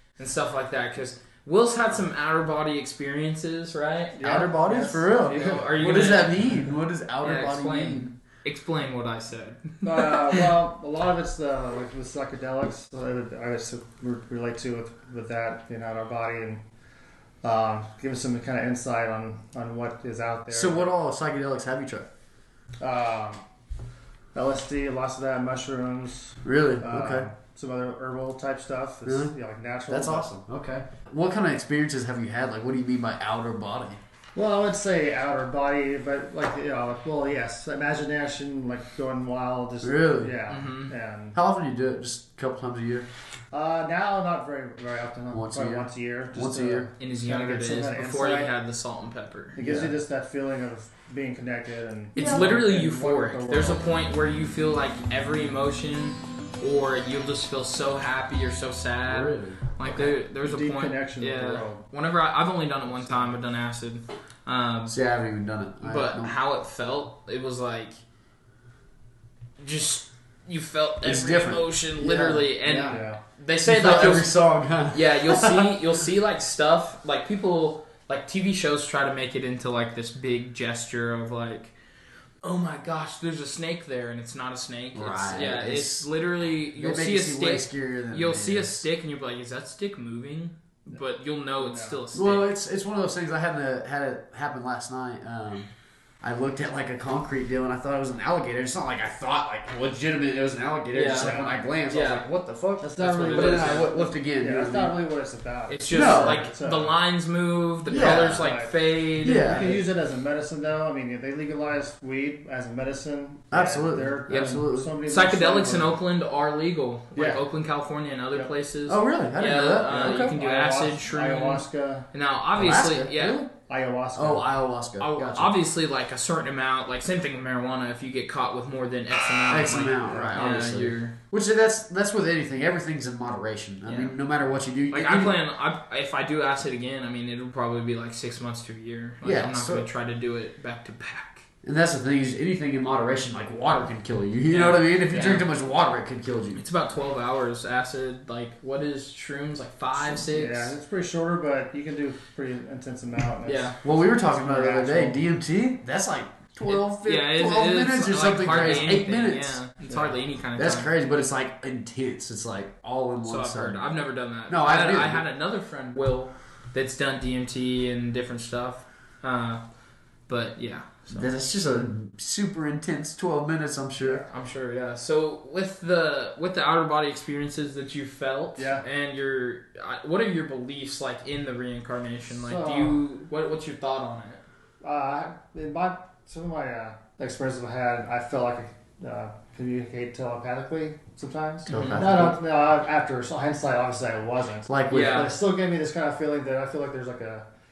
and stuff like that. Because Will's had some outer body experiences, right? Outer bodies Yes. for real. Yeah. Are you gonna- what does that mean? What does outer Yeah, body explain. mean? Explain what I said. uh, well, a lot of it's the like with psychedelics. uh, I guess it re- relate to with with that you know in our body and um, give us some kind of insight on on what is out there. So what all psychedelics have you tried? Um, LSD, lots of that, mushrooms. Really? Uh, okay. Some other herbal type stuff. It's, Really? yeah, like natural. That's but- awesome. Okay. What kind of experiences have you had? Like, what do you mean by outer body? Well, I would say outer body, but like you know, like, well, yes, imagination, like going wild. Just, Really? Yeah. Mhm. And How often do you do it? Just a couple times a year? Uh, now not very very often. Once a Probably year. Once a year. just Once a to- year. In his Gotta younger get days, some of that before he insight. had the salt and pepper. It gives Yeah. you just that feeling of being connected and. It's Yeah. literally And euphoric. wonderful There's a world. point where you feel like every emotion, or you'll just feel so happy or so sad. Really? Like there, there's a Deep point. connection with yeah. the world. Whenever I, I've only done it one time, I've done acid. Um, See, I haven't even done it. I but don't- how it felt, it was like just you felt It's every different. emotion literally, and Yeah. Yeah. they You say felt like you'll, every song, huh? yeah, you'll see you'll see like stuff like people like TV shows try to make it into like this big gesture of like. Oh my gosh! There's a snake there, and it's not a snake. It's, Right. yeah, it's, It's- literally you'll They make see it a seem way stick. scarier than You'll it see a is. stick, and you'll be like, "Is that stick moving?" But you'll know it's No. still a stick. Well, it's it's one of those things. I had to had it happen last night. Mm-hmm. Um, I looked at like a concrete deal and I thought it was an alligator. It's not like I thought like legitimate it was an alligator. It's Just Yeah. like when I glanced, I Yeah. was like, "What the fuck?" That's That's not really what But what it then is. it's I about. w- looked again. Yeah, you know that's what I not mean? really what it's about. It's just No, like it's, the uh, lines move, the Yeah, colors like right. fade. Yeah. You can use it as a medicine, though. I mean, if they legalize weed as a medicine, Absolutely. and Yep. Absolutely. So many Psychedelics in medicines- Oakland are legal, like Yeah. Oakland, California, and other Yep. places. Oh really? I didn't Yeah, know that. uh, you okay. can do acid, shrooms. ayahuasca, Now, obviously, Alaska, yeah. really? ayahuasca. Oh, ayahuasca. ob- gotcha. Obviously, like a certain amount, like same thing with marijuana. If you get caught with more than X amount, X like, amount, right? yeah, obviously. you're- Which that's that's with anything. Everything's in moderation. I Yeah. mean, no matter what you do, like I plan, I, if I do acid again, I mean it'll probably be like six months to a year. Like, Yeah, I'm not so- gonna try to do it back to back. And that's the thing is anything in moderation. Like water can kill you. You know what I mean? If you Yeah. drink too much water, it could kill you. It's about twelve hours acid. Like what is shrooms? Like five, six. Yeah, it's pretty shorter, but you can do pretty intense amount. It's- yeah. Well, we were talking about it the Pretty other day. DMT, that's like 12, It- yeah, it- 12 it is minutes or like something hardly crazy. Eight anything, minutes. Yeah, it's hardly any kind of. That's time. crazy, but it's like intense. It's like all in So one I've heard. side. I've never done that. No, I I had, do. I had another friend, Will, that's done DMT and different stuff. Uh, but yeah, so That's just a super intense 12 minutes, I'm sure. I'm sure. Yeah. So with the with the outer body experiences that you felt, Yeah. and your I- what are your beliefs like in the reincarnation? Like, So- do you what what's your thought on it? Uh, in my some of my uh, experiences I've had, I felt like I could, uh, communicate telepathically sometimes. Telepathically. No, no, no. After so hindsight, obviously I wasn't, Mm-hmm. Like, with, Yeah. but it still gave me this kind of feeling that I feel like there's like a